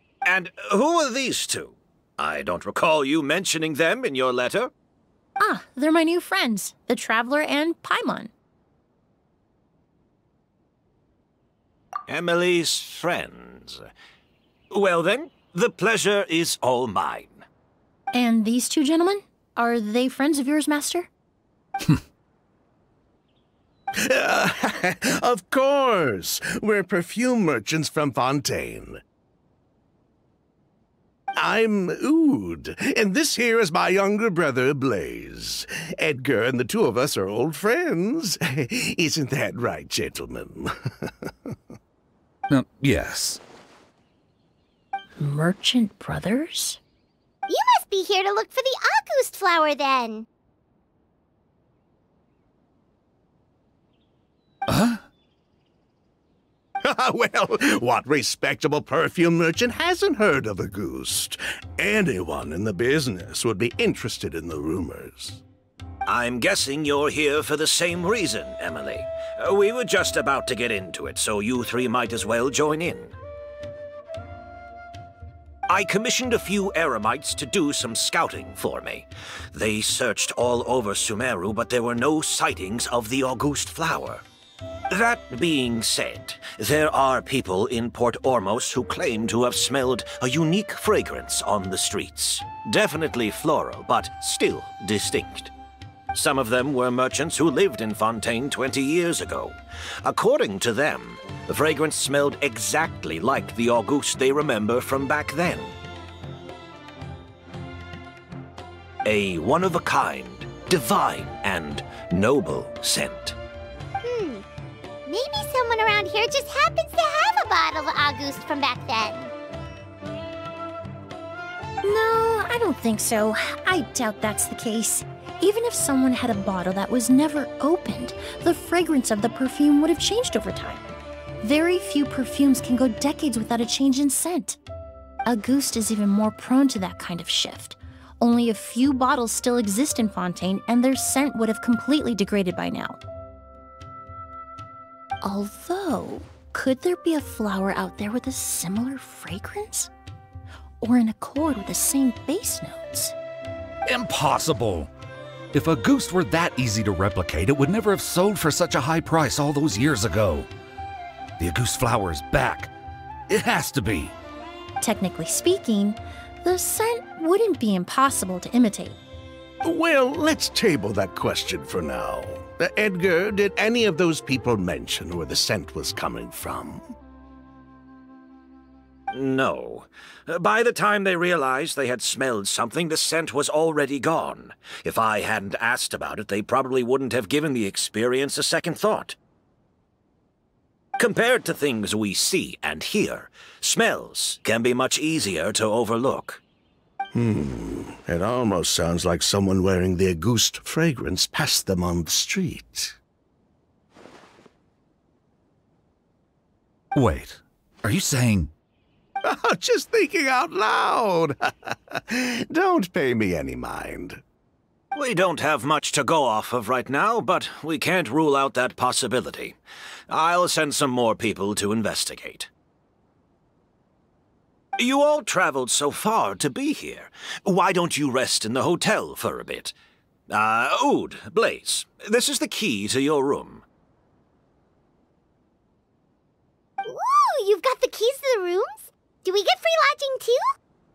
And who are these two? I don't recall you mentioning them in your letter. Ah, they're my new friends, the Traveler and Paimon. Emilie's friends. Well then, the pleasure is all mine. And these two gentlemen? Are they friends of yours, Master? of course! We're perfume merchants from Fontaine. I'm Ood, and this here is my younger brother, Blaze. Edgar and the two of us are old friends. Isn't that right, gentlemen? Uh, yes. Merchant Brothers? You must be here to look for the Auguste flower then. Huh? well, what respectable perfume merchant hasn't heard of Auguste? Anyone in the business would be interested in the rumors. I'm guessing you're here for the same reason, Emilie. Uh, we were just about to get into it, so you three might as well join in. I commissioned a few Eremites to do some scouting for me. They searched all over Sumeru, but there were no sightings of the Auguste flower. That being said, there are people in Port Ormos who claim to have smelled a unique fragrance on the streets. Definitely floral, but still distinct. Some of them were merchants who lived in Fontaine 20 years ago. According to them, the fragrance smelled exactly like the Auguste they remember from back then. A one-of-a-kind, divine, and noble scent. Hmm. Maybe someone around here just happens to have a bottle of Auguste from back then. No, I don't think so. I doubt that's the case. Even if someone had a bottle that was never opened, the fragrance of the perfume would have changed over time. Very few perfumes can go decades without a change in scent. A Auguste is even more prone to that kind of shift. Only a few bottles still exist in Fontaine, and their scent would have completely degraded by now. Although, could there be a flower out there with a similar fragrance? Or in accord with the same base notes? Impossible! If Auguste were that easy to replicate, it would never have sold for such a high price all those years ago. The Auguste flower is back. It has to be. Technically speaking, the scent wouldn't be impossible to imitate. Well, let's table that question for now. Uh, Edgar, did any of those people mention where the scent was coming from? No. By the time they realized they had smelled something, the scent was already gone. If I hadn't asked about it, they probably wouldn't have given the experience a second thought. Compared to things we see and hear, smells can be much easier to overlook. Hmm, it almost sounds like someone wearing the Auguste fragrance passed them on the street. Wait, are you saying Just thinking out loud. don't pay me any mind. We don't have much to go off of right now, but we can't rule out that possibility. I'll send some more people to investigate. You all traveled so far to be here. Why don't you rest in the hotel for a bit? Uh, Ood, Blaze, this is the key to your room. Ooh, you've got the keys to the rooms? Do we get free lodging too?